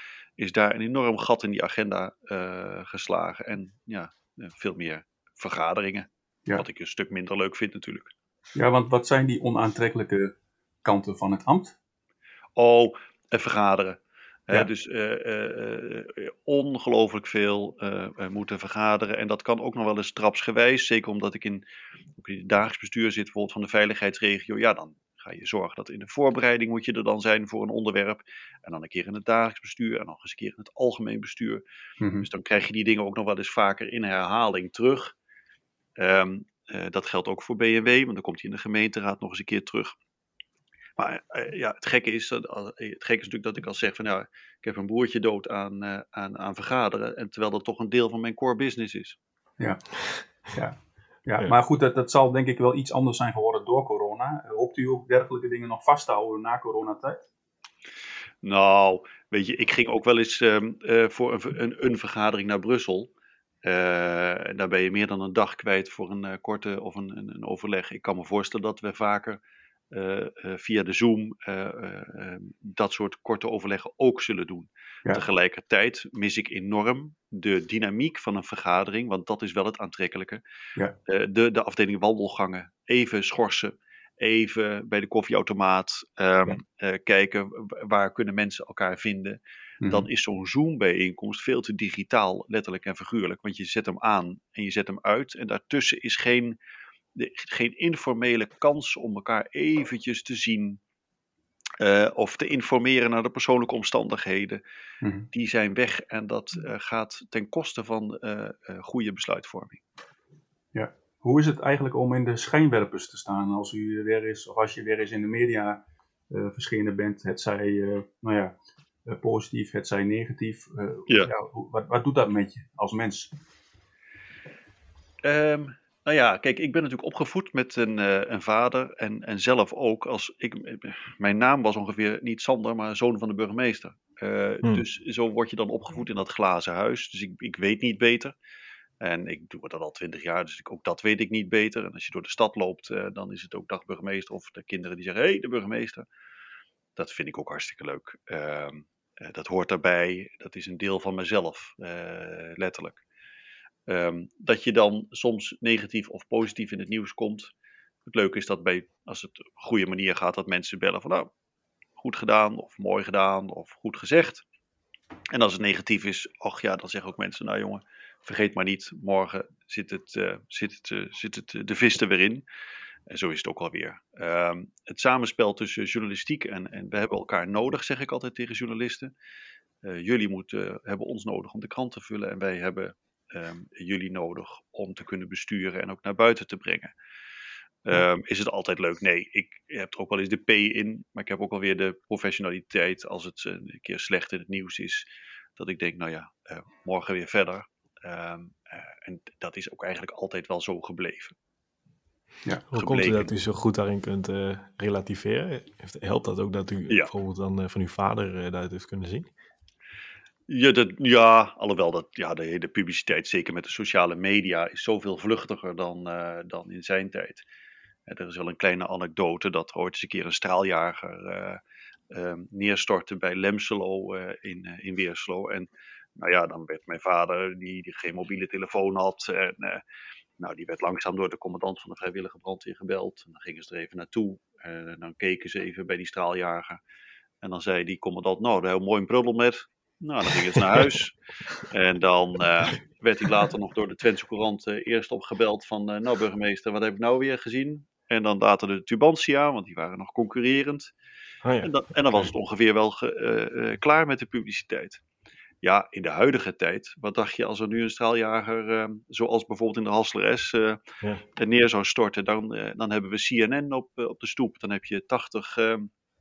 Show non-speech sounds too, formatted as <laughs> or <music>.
is daar een enorm gat in die agenda uh, geslagen. En ja, eh, veel meer vergaderingen. Ja. Wat ik een stuk minder leuk vind natuurlijk. Ja, want wat zijn die onaantrekkelijke kanten van het ambt? Oh, en vergaderen. Ja. dus uh, uh, ongelooflijk veel moeten vergaderen. En dat kan ook nog wel eens trapsgewijs. Zeker omdat ik in, ook in het dagelijks bestuur zit, bijvoorbeeld van de veiligheidsregio. Ja, dan ga je zorgen dat in de voorbereiding moet je er dan zijn voor een onderwerp. En dan een keer in het dagelijks bestuur en nog eens een keer in het algemeen bestuur. Mm-hmm. Dus dan krijg je die dingen ook nog wel eens vaker in herhaling terug. Um, uh, dat geldt ook voor BMW, want dan komt hij in de gemeenteraad nog eens een keer terug. Maar uh, ja, het gekke, is, uh, het gekke is natuurlijk dat ik al zeg van ja, ik heb een broertje dood aan, aan, aan vergaderen. En terwijl dat toch een deel van mijn core business is. Ja, ja. Ja, maar goed, dat, dat zal denk ik wel iets anders zijn geworden door corona. Hoopt u ook dergelijke dingen nog vast te houden na coronatijd? Nou, weet je, ik ging ook wel eens um, uh, voor een, een, een, vergadering naar Brussel. Uh, daar ben je meer dan een dag kwijt voor een uh, korte of een, een, een, overleg. Ik kan me voorstellen dat we vaker via de Zoom ehm, dat soort korte overleggen ook zullen doen. Ja. Tegelijkertijd mis ik enorm de dynamiek van een vergadering, want dat is wel het aantrekkelijke. Ja. de, de afdeling wandelgangen, even schorsen even bij de koffieautomaat um, ja. uh, kijken waar kunnen mensen elkaar vinden. Dan is zo'n Zoom-bijeenkomst veel te digitaal, letterlijk en figuurlijk. Want je zet hem aan en je zet hem uit. En daartussen is geen, de, geen informele kans om elkaar eventjes te zien. Uh, of te informeren naar de persoonlijke omstandigheden. Mm-hmm. Die zijn weg en dat uh, gaat ten koste van goede besluitvorming. Ja. Hoe is het eigenlijk om in de schijnwerpers te staan als u weer is, of als je weer eens in de media uh, verschenen bent? Het zij, uh, nou ja, uh, positief, het zij negatief. Ja. ja wat, wat, doet dat met je als mens? Um, nou ja, kijk, ik ben natuurlijk opgevoed met een, een vader en, en zelf ook. Als ik, mijn naam was ongeveer niet Sander, maar zoon van de burgemeester. Hmm. Dus zo word je dan opgevoed in dat glazen huis. Dus ik, ik weet niet beter. En ik doe dat al twintig jaar, dus ook dat weet ik niet beter. En als je door de stad loopt, uh, dan is het ook dagburgemeester of de kinderen die zeggen: hé, hey, de burgemeester. dat vind ik ook hartstikke leuk. Ehm, dat hoort daarbij. Dat is een deel van mezelf, letterlijk. Ehm, dat je dan soms negatief of positief in het nieuws komt. Het leuke is dat bij, als het op goede manier gaat, dat mensen bellen van nou, goed gedaan of mooi gedaan of goed gezegd. En als het negatief is, ach ja, dan zeggen ook mensen, nou jongen, vergeet maar niet, morgen zit, het, uh, zit, het, uh, zit het, de vis er weer in. En zo is het ook alweer. Um, het samenspel tussen journalistiek en, en we hebben elkaar nodig, zeg ik altijd tegen journalisten. Uh, jullie moeten, hebben ons nodig om de krant te vullen en wij hebben um, jullie nodig om te kunnen besturen en ook naar buiten te brengen. Um, is het altijd leuk? Nee, ik heb er ook wel eens de P in, maar ik heb ook alweer de professionaliteit als het een keer slecht in het nieuws is. Dat ik denk, nou ja, uh, morgen weer verder. Um, uh, en dat is ook eigenlijk altijd wel zo gebleven. Ja, Hoe komt het dat u zo goed daarin kunt uh, relativeren? Helpt dat ook dat u ja. bijvoorbeeld dan van uw vader dat heeft kunnen zien? Ja, dat, ja, alhoewel dat, ja, de hele publiciteit, zeker met de sociale media, is zoveel vluchtiger dan, uh, dan in zijn tijd. Uh, er is wel een kleine anekdote dat er ooit eens een keer een straaljager uh, neerstortte bij Lemselo in, in Weerslo. En nou ja, dan werd mijn vader, die, die geen mobiele telefoon had, en, nou, die werd langzaam door de commandant van de vrijwillige brandweer gebeld. En dan gingen ze er even naartoe en dan keken ze even bij die straaljager. En dan zei die commandant, nou, daar heel mooi een met. Nou, dan ging het naar huis. <laughs> en dan uh, werd hij later nog door de Twentse Courant uh, eerst opgebeld van... Uh, nou burgemeester, wat heb ik nou weer gezien? En dan later de Tubantia, want die waren nog concurrerend. Oh ja. en, dan, en, dan, was het ongeveer wel ge, klaar met de publiciteit. Ja, in de huidige tijd, wat dacht je als er nu een straaljager, zoals bijvoorbeeld in de Hassler S, ja. neer zou storten, dan, dan hebben we CNN op, op de stoep. Dan heb je 80